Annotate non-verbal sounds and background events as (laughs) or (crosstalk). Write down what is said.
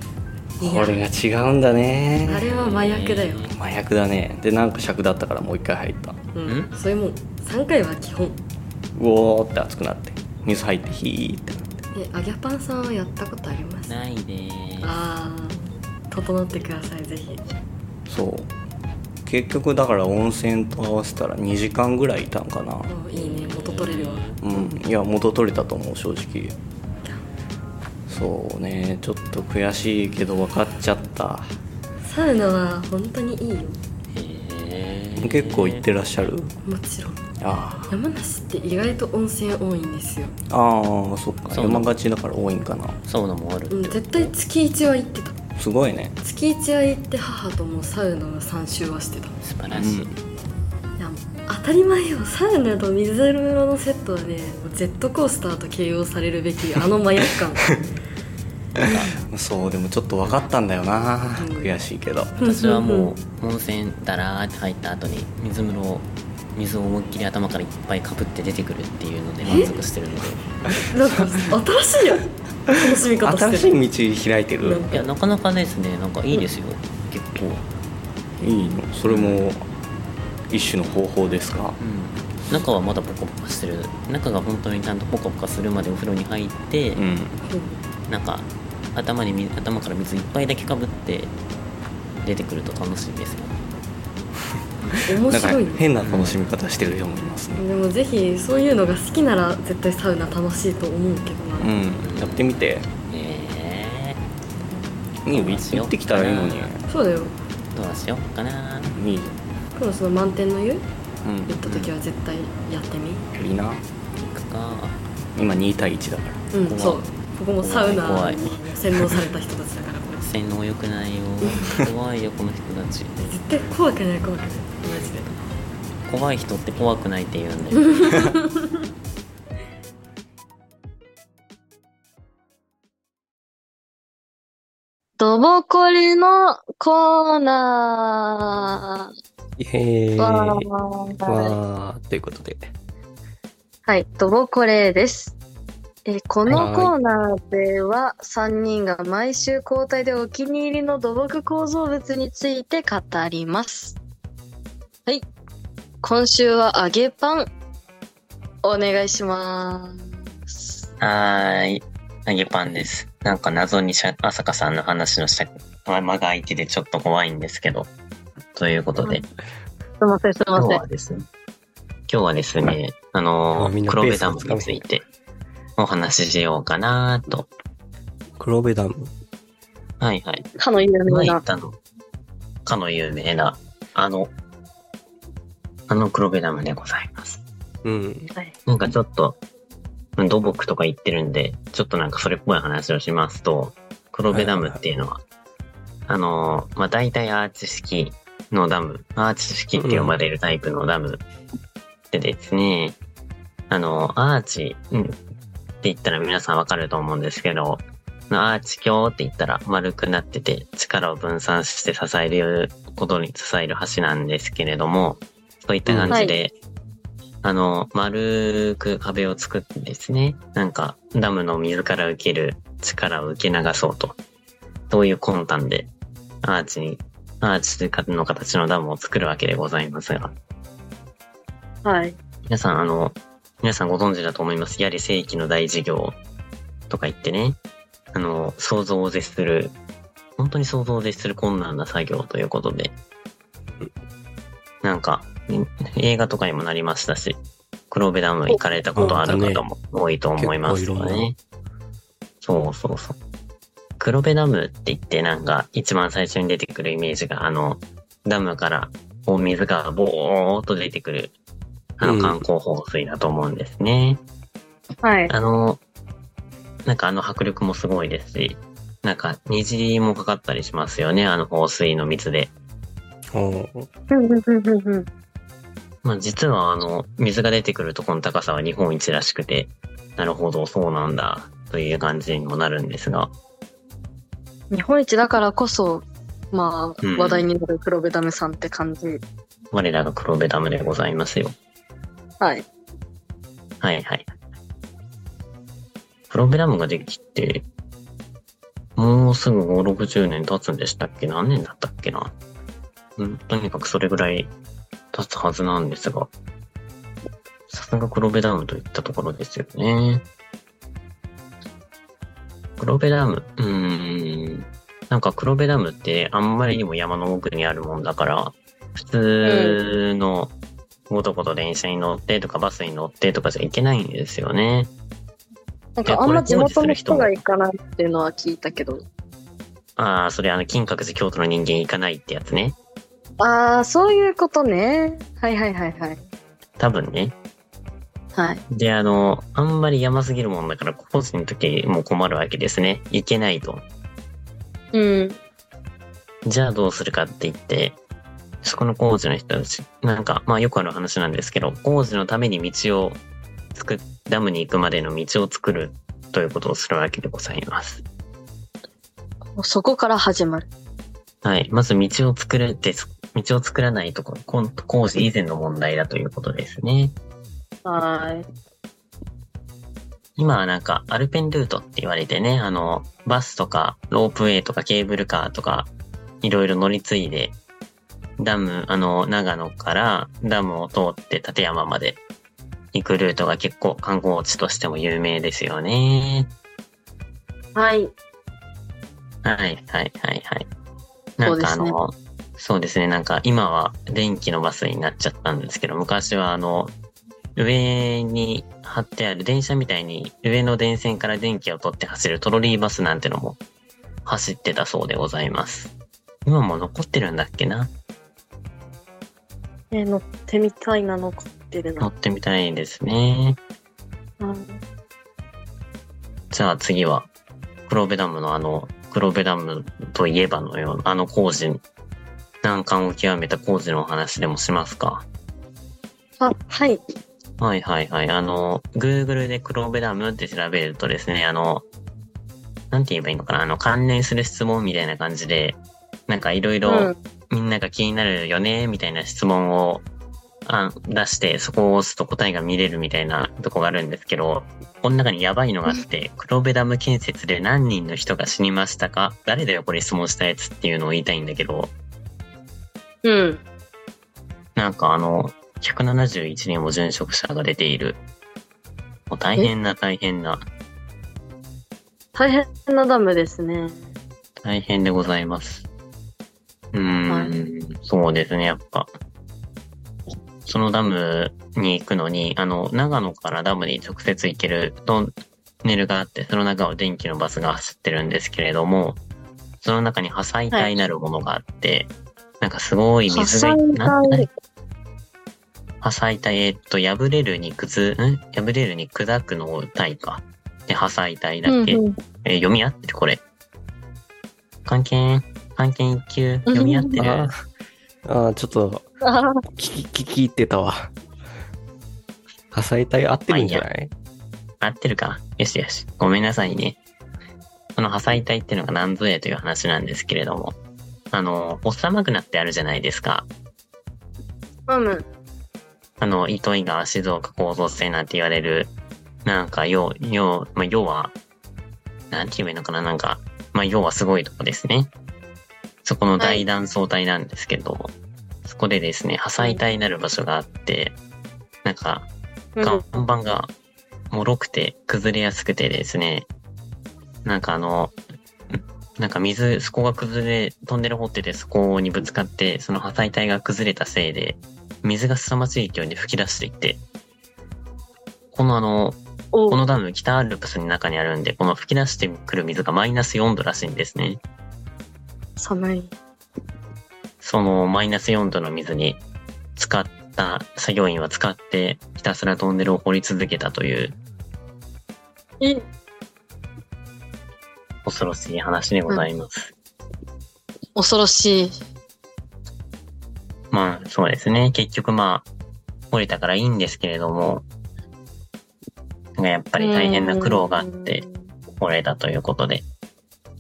いこやれが違うんだねあれは麻薬だよ麻薬だねでなんか尺だったからもう一回入ったうんそれも3回は基本うおーって熱くなって水入ってヒーってなってえアギャパンさんはやったことありますないでーああ整ってくださいぜひそう結局だから温泉と合わせたら2時間ぐらいいたんかなおいいね元取れるわうんいや元取れたと思う正直そうねちょっと悔しいけど分かっちゃったサウナは本当にいいよへえ結構行ってらっしゃるもちろんあ山梨って意外と温泉多いんですよ、あああそっかそうな山んがちだから多いんかなそういうのもあるってうん、こと絶対月1は行ってたすごいね月1は行って母ともうサウナの3周はしてたい素晴らしい、や当たり前よサウナと水風呂のセットはねもうジェットコースターと形容されるべきあの麻薬感そうでもちょっと分かったんだよな悔しいけど私はもう温泉だらーって入った後に水風呂を水を思いっきり頭からいっぱいかぶって出てくるっていうので満足してるのでなんか新しいよ楽しみ方して新るしい道開いてなるんかいやなかなかですねなんかいいですよ、結構、いいのそれも一種の方法ですかうん、中はまだポカポカしてる中が本当にちゃんとポカポカするまでお風呂に入って、うんなんか頭に水頭から水いっぱいだけかぶって出てくると楽しいですようん面なんか白いね変な楽しみ方してる人もいますねでもぜひそういうのが好きなら絶対サウナ楽しいと思うけどうな、んやってみてえいいよ行ってきたらいいのにそうだよー、どうしようかないいじ今度その満天の湯行ゃんった時は絶対やってみうんいいな行くか今2対1だからうん、怖いそうここもサウナ怖いに洗脳された人たちだからこれ洗脳良くない (laughs) よ怖いよこの人たち絶対怖くない怖くないマジで怖い人って怖くないって言うんだよドボコリのコーナイエーイー。わはーということで。い、ドボコレです。えーこはのいコーナーでは3人が毎週交代でお気に入りの土木構造物について語ります。はい。今週は揚げパン。お願いします。はーい揚げパンですなんか謎にしゃ朝香さんの話のした間が空いててちょっと怖いんですけどということですいません、すいま今日せんは。ですね、今日はですね、あのあみんー、な黒ペー部スがダムについてお話ししようかなと。黒部ダム。はいはい。かの有今名言なっ。たの、かの有名な、あの、あの黒部ダムでございます。うん。なんかちょっと、土木とか言ってるんで、ちょっとなんかそれっぽい話をしますと、黒部ダムっていうのは、あのー、まあ、大体アーチ式のダム、アーチ式って呼ばれるタイプのダムでですね、あのー、アーチ、うん、って言ったら皆さんわかると思うんですけど、アーチ橋って言ったら丸くなってて、力を分散して支えることに支える橋なんですけれども、そういった感じで、あの、丸く壁を作ってですね、なんかダムの水から受ける力を受け流そうと。そういう魂胆で、アーチに、アーチの形のダムを作るわけでございますが、はい。皆さん、あの、皆さんご存知だと思います。やはり世紀の大事業とか言ってね、あの、想像を絶する、本当に想像を絶する困難な作業ということで、なんか、ん映画とかにもなりましたし、黒部ダム行かれたことある方も多いと思いますよ結構いろんなね。そうそうそう。黒部ダムって言ってなんか一番最初に出てくるイメージがあのダムからお水がボーっと出てくるあうのん観光放水だと思うんですね。はい。あの、なんかあの迫力もすごいですし、なんか虹もかかったりしますよね、あの放水の水で。おーまあ実はあの水が出てくるとこの高さは日本一らしくて、なるほど、そうなんだ、という感じにもなるんですが、日本一だからこそ、まうんあ、話題になる黒部ダムさんって感じ。我らが黒部ダムでございますよ。はい。はいはい。プログラムができて、もうすぐ5、60年経つんでしたっけ何年だったっけなうん、とにかくそれぐらい経つはずなんですが、さすが黒部ダムといったところですよね。黒部ダム、うーん。なんか黒部ダムってあんまりにも山の奥にあるもんだから、普通のごとごと電車に乗ってとかバスに乗ってとかじゃ行けないんですよね。なんいやか、あんま地元の人が行かないっていうのは聞いたけど。ああ、それあの、金閣寺京都の人間行かないってやつね。ああ、そういうことね。はいはいはいはい。多分ね。はい。で、あの、あんまり山すぎるもんだから、個人の時も困るわけですね。行けないと。うん。じゃあどうするかって言って、そこの工事の人たち、なんか、まあよくある話なんですけど、工事のために道を作っ、ダムに行くまでの道を作るということをするわけでございます。そこから始まる。はい。まず道を作るです。道を作らないとこ、こん工事以前の問題だということですね。は今はなんか、アルペンルートって言われてね、あの、バスとか、ロープウェイとか、ケーブルカーとか、いろいろ乗り継いで、ダム、あの、長野からダムを通って立山まで行くルートが結構観光地としても有名ですよね。い。はい。はい、はい、はい、はい。そなうんでかあすねの、そうですね、なんか今は電気のバスになっちゃったんですけど、昔はあの、上に貼ってある電車みたいに上の電線から電気を取って走るトロリーバスなんてのも走ってたそうでございます。今も残ってるんだっけなえー乗ってみたいな、残ってる乗な。ってみたいですね。うんじゃあ次は、黒部ダムのあの、黒部ダムといえばのような、あの工事、難関を極めた工事のお話でもしますかあ、はい。はいはいはい。あの、Google で黒部ダムって調べるとですね、あの、なんて言えばいいのかな、あの、関連する質問みたいな感じで、なんかいろいうろんみんなが気になるよね、みたいな質問をあ出して、そこを押すと答えが見れるみたいなとこがあるんですけど、この中にやばいのがあって、黒部ダム建設で何人の人が死にましたか誰だよ、これ質問したやつっていうのを言いたいんだけど、うん。なんかあの、171人も殉職者が出ている。もう大変な大変な、大変なダムですね。大変でございます。うーん、そうですね、やっぱ。そのダムに行くのに、あの、長野からダムに直接行けるトンネルがあって、その中を電気のバスが走ってるんですけれども、その中に破砕体なるものがあって、なんかすごい水が、破砕体なんなん破砕体、えっと、破れるに靴、ん破れるに砕くの体か。で、破砕体だっけ、うんうんえー読み合ってるこれ。関係、関係一級、読み合ってある。ーあー、ちょっと、あー聞き、聞き入ってたわ。火災体合ってるんじゃない合ってるかよしよし。ごめんなさいね。その破砕体っていうのが何ぞやという話なんですけれども。あの、おっさまくなってあるじゃないですか。ダム。あの、糸魚川静岡構造性なんて言われる、なんか、要、要、まあ、要は、なんて言えばいいのかな、なんか、まあ、要はすごいとこですね。そこの大断層帯なんですけど、そこでですね、破砕帯になる場所があって、なんか、うん看板が脆くて崩れやすくてですね、なんかあの、んなんか水、そこが崩れ、トンネル掘っててそこにぶつかって、その破砕体が崩れたせいで、水が凄まじい勢いで噴き出していって、このあの、おこのダム北アルプスの中にあるんで、この噴き出してくる水がマイナス4度らしいんですね。寒い。そのマイナス4度の水に使った、作業員は使って、ひたすらトンネルを掘り続けたという、い恐ろしい話でございます。恐ろしい。まあ、そうですね。結局まあ、掘れたからいいんですけれども、なんかやっぱり大変な苦労があってうん。掘れたということで、